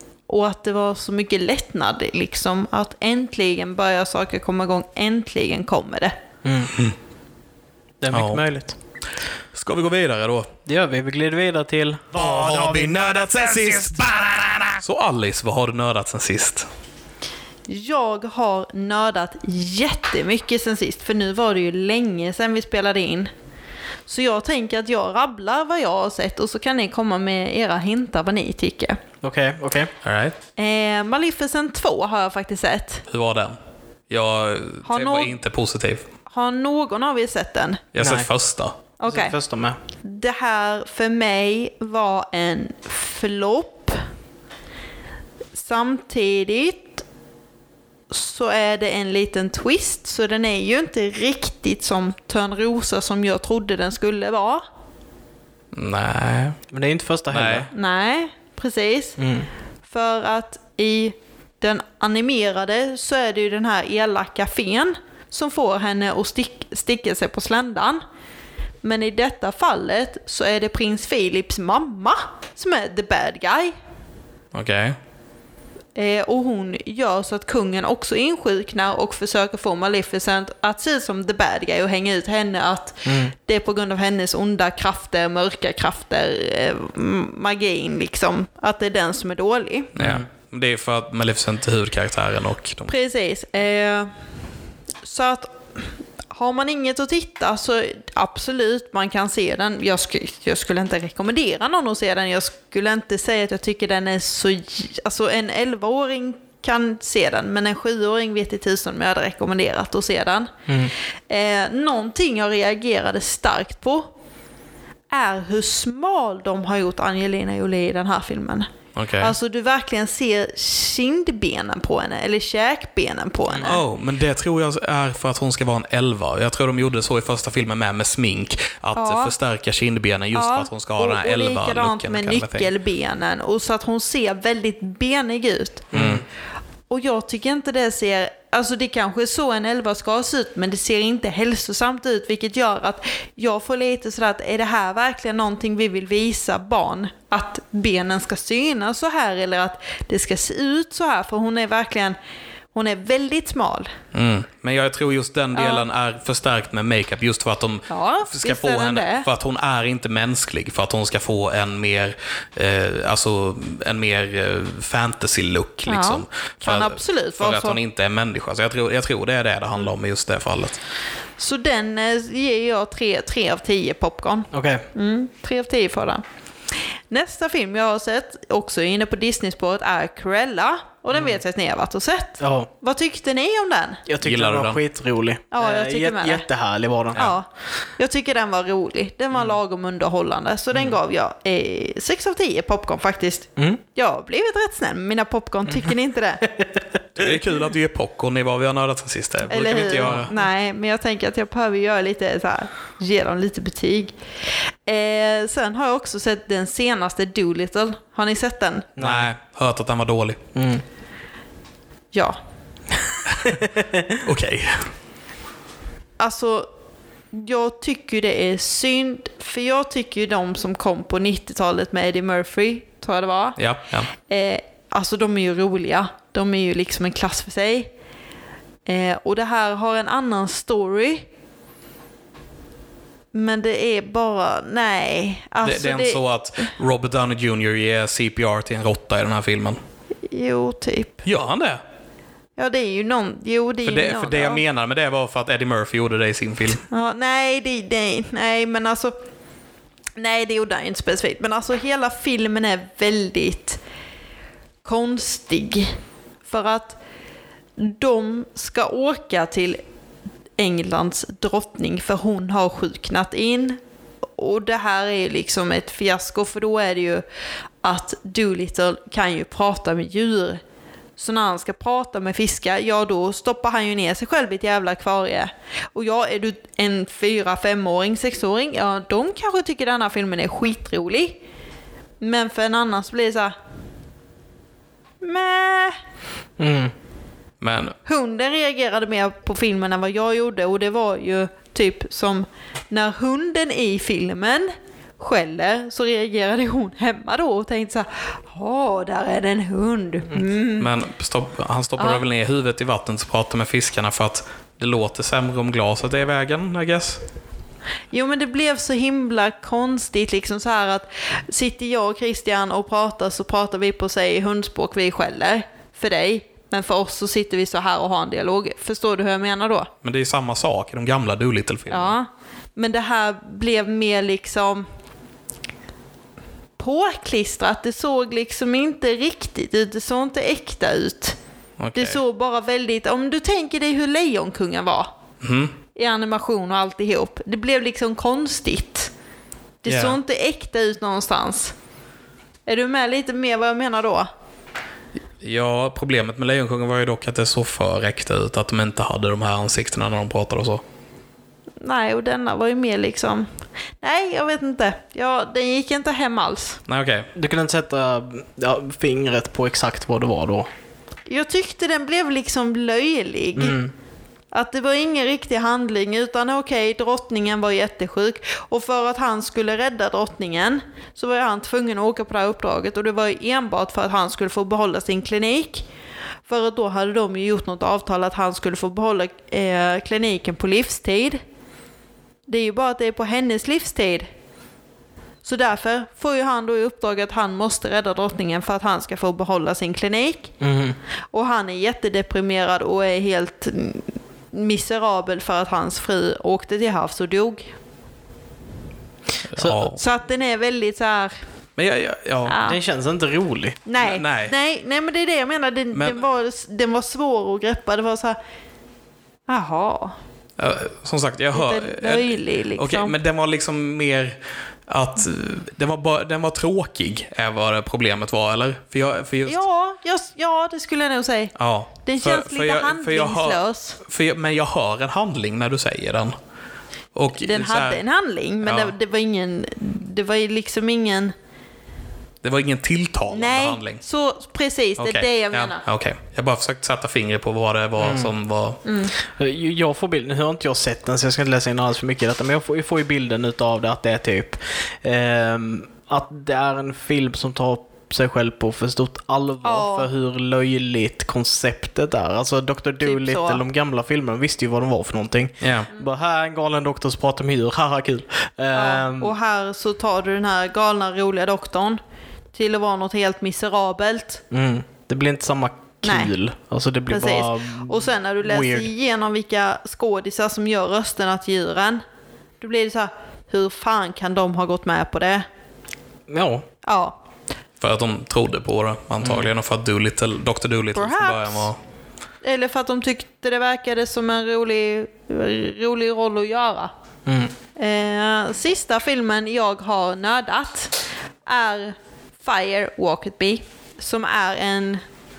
Och att det var så mycket lättnad liksom, att äntligen börjar saker komma igång, äntligen kommer det. Det är mycket Ja. möjligt. Ska vi gå vidare då? Det gör vi. Vi glider vidare till... Vad har vi nördat sen sist? Så Alice, vad har du nördat sen sist? Jag har nördat jättemycket sen sist, för nu var det ju länge sedan vi spelade in. Så jag tänker att jag rabblar vad jag har sett och så kan ni komma med era hintar vad ni tycker. Okej, okej. All right. Eh, Maleficent 2 har jag faktiskt sett. Hur var den? Jag Har var någon- inte positiv. Har någon av er sett den? Jag har Nej. sett första. Första med. Det här för mig var en flopp. Samtidigt så är det en liten twist, så den är ju inte riktigt som Törnrosa som jag trodde den skulle vara. Nej. Men det är inte första Nej. heller. Nej, precis. Mm. För att i den animerade så är det ju den här elaka fen som får henne att stick, sticka sig på sländan. Men i detta fallet så är det prins Philips mamma som är the bad guy. Okej. Eh, och hon gör så att kungen också insjuknar och försöker få Maleficent att se ut som the bad guy och hänga ut henne att det är på grund av hennes onda krafter, mörka krafter, eh, magin liksom, att det är den som är dålig. Ja. Det är för att Maleficent är huvudkaraktären och de... Precis. Eh, så att har man inget att titta så absolut, man kan se den. Jag, sk- jag skulle inte rekommendera någon att se den. Jag skulle inte säga att jag tycker den är så... Alltså en 11-åring kan se den, men en 7-åring vet i tusen om jag hade rekommenderat att se den. Eh, någonting jag reagerade starkt på är hur smal de har gjort Angelina Jolie i den här filmen. Okej. Alltså du verkligen ser kindbenen på henne, eller käkbenen på henne. Oh, men det tror jag är för att hon ska vara en elva. Jag tror de gjorde så i första filmen med, med smink. Att Ja. förstärka kindbenen just för att hon ska ha och, den här och elva likadant looken med kind of thing. nyckelbenen, och så att hon ser väldigt benig ut. Mm. Och jag tycker inte det ser, alltså det kanske är så en elva ska se ut, men det ser inte hälsosamt ut, vilket gör att jag får lite sådär att är det här verkligen någonting vi vill visa barn? Att benen ska synas så här eller att det ska se ut så här? För hon är verkligen, hon är väldigt smal. Mm. Men jag tror just den delen är förstärkt med makeup just för att de Ja, ska få henne, det. för att hon är inte mänsklig, för att hon ska få en mer, eh, alltså en mer eh, fantasy-look Ja, liksom. kan för, absolut För att så. hon inte är människa. Så jag tror, jag tror det är det det handlar om i just det fallet. Så den eh, ger jag 3, 3 av 10 popcorn. Okej. Mm, 3 av 10 får den. Nästa film jag har sett, också inne på Disney-spåret, är Cruella. Och den vet jag att ni har varit och sett. Ja, Vad tyckte ni om den? jag tyckte Gillar den var den? skitrolig. Ja, jag Eh, tycker jät- med det. Jättehärlig var den. Ja, jag tycker den var rolig. Den var lagom underhållande. Så den gav jag eh, 6 av 10 popcorn faktiskt. Mm. Jag har blivit rätt snäll med mina popcorn, tycker ni inte det? Det är kul att du ger popcorn i vad vi har nördat sen sist. Det brukar Eller vi hur? inte göra. Nej, men jag tänker att jag behöver göra lite så här, ge dem lite betyg. Eh, sen har jag också sett den senaste Doolittle. Har ni sett den? Nej, hört att den var dålig. Mm. Ja. Okej. Alltså, jag tycker det är synd, för jag tycker ju de som kom på 90-talet med Eddie Murphy, tror jag det var. Ja, ja. Eh, alltså de är ju roliga. De är ju liksom en klass för sig. Eh, och det här har en annan story. Men det är bara, nej. Alltså det, det är inte så att Robert Downey Jr. ger CPR till en råtta i den här filmen. Jo, typ. Gör han det? Ja, det är ju någon... Jo, det är För ju det, någon, för det jag ja. menade med det var för att Eddie Murphy gjorde det i sin film. Ja, nej, det, det, nej, men alltså... Nej, det gjorde han inte specifikt. Men alltså hela filmen är väldigt konstig. För att de ska åka till Englands drottning för hon har sjuknat in. Och det här är liksom ett fiasko för då är det ju att Doolittle kan ju prata med djur. Så när han ska prata med fiskar, ja då stoppar han ju ner sig själv i ett jävla akvarie. Och ja, är du en fyra, femåring, sexåring, ja de kanske tycker den här filmen är skitrolig. Men för en annan så blir det så här... Mäh. Mm. Men Hunden reagerade mer på filmen än vad jag gjorde och det var ju typ som när hunden i filmen skäller så reagerade hon hemma då och tänkte så här, ja där är det en hund. Mm. Men stopp, han stoppade Ja. väl ner huvudet i vattnet och pratade med fiskarna för att det låter sämre om glaset är i vägen, I guess. Jo men det blev så himla konstigt liksom så här att sitter jag och Christian och pratar så pratar vi på sig hundspråk, vi skäller för dig. Men för oss så sitter vi så här och har en dialog. Förstår du hur jag menar då? Men det är samma sak i de gamla Doolittle-filmerna. Ja, men det här blev mer liksom påklistrat. Det såg liksom inte riktigt ut. Det såg inte äkta ut. Okej. Det såg bara väldigt, om du tänker dig hur Lejonkungen var Mhm. I animation och alltihop. Det blev liksom konstigt. Det Ja. såg inte äkta ut någonstans. Är du med lite mer vad jag menar då? Ja, problemet med Lejonkungen var ju dock att det såg för äkta ut. Att de inte hade de här ansiktena när de pratade och så. Nej, och denna var ju mer liksom... Nej, jag vet inte. Ja, den gick inte hem alls. Nej, okej. Du kunde inte sätta ja, fingret på exakt vad det var då? Jag tyckte den blev liksom löjlig. Mm. Att det var ingen riktig handling utan okej, drottningen var jättesjuk och för att han skulle rädda drottningen så var han tvungen att åka på det här uppdraget och det var enbart för att han skulle få behålla sin klinik. För att då hade de ju gjort något avtal att han skulle få behålla eh, kliniken på livstid. Det är ju bara att det är på hennes livstid. Så därför får ju han då i uppdrag att han måste rädda drottningen för att han ska få behålla sin klinik. Mhm. Och han är jättedeprimerad och är helt mm, miserabel för att hans fru åkte till havs och dog. Så- Ja. Så att den är väldigt så här... Men jag, jag, ja. Ja. Den känns inte rolig. Nej, Nej. nej, nej, men det är det jag menar. Den, Men- den, var, den var svår att greppa. Det var så här... Jaha, Ja, Som sagt, jag hör... lite löjlig liksom. Okej, men den var liksom mer att... eh, Den var, bara, den var tråkig, är vad problemet var, eller? För jag, för just, ja, just, ja, det skulle jag nog säga. ja. Den För- känns för lite jag- för jag hör- handlingslös. Men jag hör en handling när du säger den. Och Den här, hade en handling, men Ja. det, det var ingen... Det var liksom ingen... Det var ingen tilltalande Nej, handling. så precis, det är det jag ja, menar. Okej, jag bara försökte sätta fingret på vad det var som var... Jag får bilden, nu har inte jag sett den så jag ska inte läsa in alls för mycket i detta, men jag får, jag får ju bilden utav det att det är typ ehm, att det är en film som tar sig själv på för stort allvar Ja. för hur löjligt konceptet är. Alltså Dr. Dolittle, Typ de gamla filmerna, visste ju vad de var för någonting. Ja. Bara här är en galen doktor som pratar med djur, haha kul. Ja, och här så tar du den här galna roliga doktorn till att vara något helt miserabelt. mm, det blir inte samma Nej. kul. Alltså det blir Precis. bara... Och sen när du läser weird. igenom vilka skådisar som gör rösterna till djuren, då blir det så här, hur fan kan de ha gått med på det? Ja, Ja, För att de trodde på det antagligen och för att Doolittle, Dr. Doolittle från Perhaps. början var... eller för att de tyckte det verkade som en rolig, rolig roll att göra. mm. Eh, sista filmen jag har nördat är Fire Walk With Me, som är en,